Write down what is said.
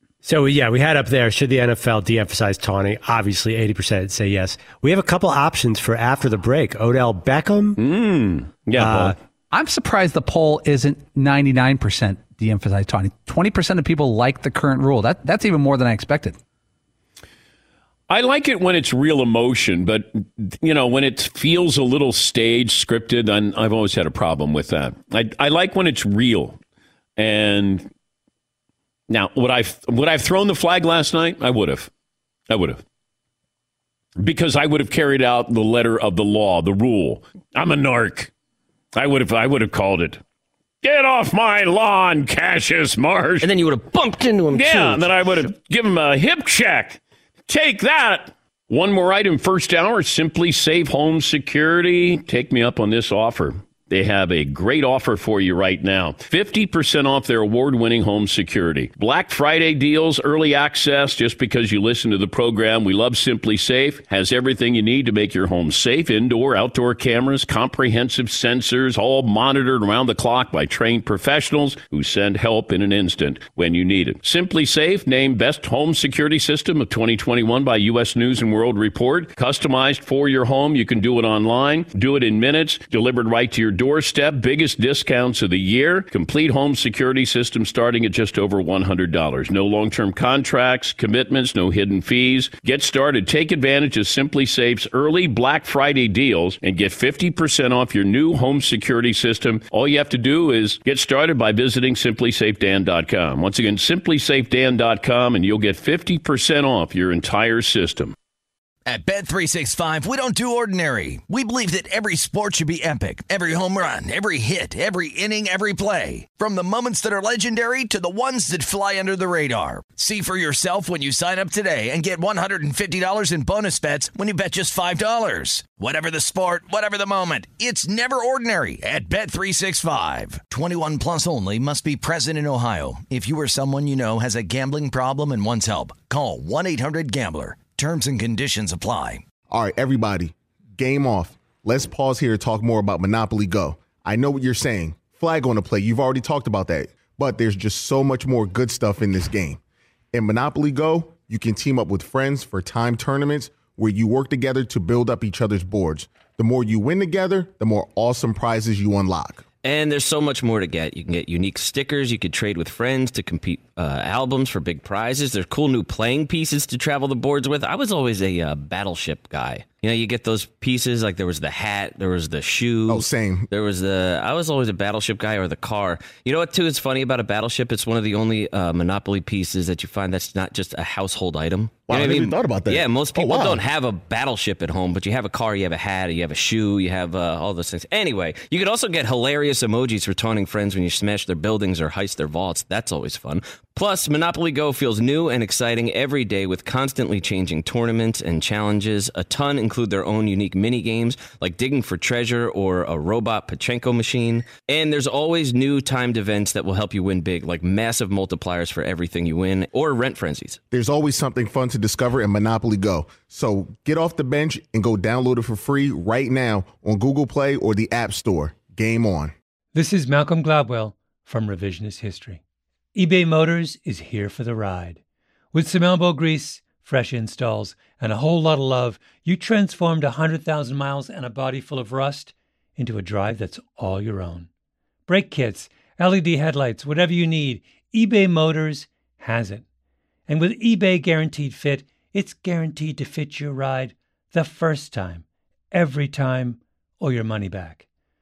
So yeah, we had up there. Should the NFL de-emphasize taunting? Obviously, eighty percent say yes. We have a couple options for after the break. Odell Beckham. Mm. Yeah, Uh, Paul. I'm surprised the poll isn't 99% de-emphasize taunting. 20% of people like the current rule. That That's even more than I expected. I like it when it's real emotion, but you know when it feels a little staged, scripted. i I've always had a problem with that. I, I like when it's real. And now, would I would I have thrown the flag last night? I would have. I would have. Because I would have carried out the letter of the law, the rule. I'm a narc. I would have. I would have called it. Get off my lawn, Cassius Marsh. And then you would have bumped into him, Yeah, too. and then I would have given him a hip check. Take that. One more item, first hour, SimpliSafe Home Security. Take me up on this offer. They have a great offer for you right now 50% off their award winning home security. Black Friday deals, early access just because you listen to the program. We love SimpliSafe, has everything you need to make your home safe indoor, outdoor cameras, comprehensive sensors, all monitored around the clock by trained professionals who send help in an instant when you need it. SimpliSafe, named Best Home Security System of 2021 by U.S. News and World Report. Customized for your home. You can do it online, do it in minutes, delivered right to your doorstep. Biggest discounts of the year. Complete home security system starting at just over $100. No long term contracts, commitments, no hidden fees. Get started. Take advantage of SimpliSafe's early Black Friday deals and get 50% off your new home security system. All you have to do is get started by visiting simplysafedan.com. Once again, simplysafedan.com, and you'll get 50% off your entire system. At Bet365, we don't do ordinary. We believe that every sport should be epic. Every home run, every hit, every inning, every play. From the moments that are legendary to the ones that fly under the radar. See for yourself when you sign up today and get $150 in bonus bets when you bet just $5. Whatever the sport, whatever the moment, it's never ordinary at Bet365. 21 plus only must be present in Ohio. If you or someone you know has a gambling problem and wants help, call 1-800-GAMBLER. Terms and conditions apply. All right, everybody, game off. Let's pause here to talk more about Monopoly Go. I know what you're saying. Flag on the play. You've already talked about that. But there's just so much more good stuff in this game. In Monopoly Go, you can team up with friends for time tournaments where you work together to build up each other's boards. The more you win together, the more awesome prizes you unlock. And there's so much more to get. You can get unique stickers. You could trade with friends to compete uh, albums for big prizes. There's cool new playing pieces to travel the boards with. I was always a uh, battleship guy. You know, you get those pieces like there was the hat, there was the shoe. Oh, same. There was the. I was always a battleship guy or the car. You know what? Too is funny about a battleship. It's one of the only uh, Monopoly pieces that you find that's not just a household item. Wow, You know I never even thought about that. Yeah, most Oh, people wow. don't have a battleship at home, but you have a car, you have a hat, you have a shoe, you have uh, all those things. Anyway, you could also get hilarious emojis for taunting friends when you smash their buildings or heist their vaults. That's always fun. Plus, Monopoly Go feels new and exciting every day with constantly changing tournaments and challenges. A ton include their own unique mini games like digging for treasure or a robot Pachinko machine. And there's always new timed events that will help you win big, like massive multipliers for everything you win or rent frenzies. There's always something fun to discover in Monopoly Go. So get off the bench and go download it for free right now on Google Play or the App Store. Game on. This is Malcolm Gladwell from Revisionist History. eBay Motors is here for the ride. With some elbow grease, fresh installs, and a whole lot of love, you transformed 100,000 miles and a body full of rust into a drive that's all your own. Brake kits, LED headlights, whatever you need, eBay Motors has it. And with eBay Guaranteed Fit, it's guaranteed to fit your ride the first time, every time, or your money back.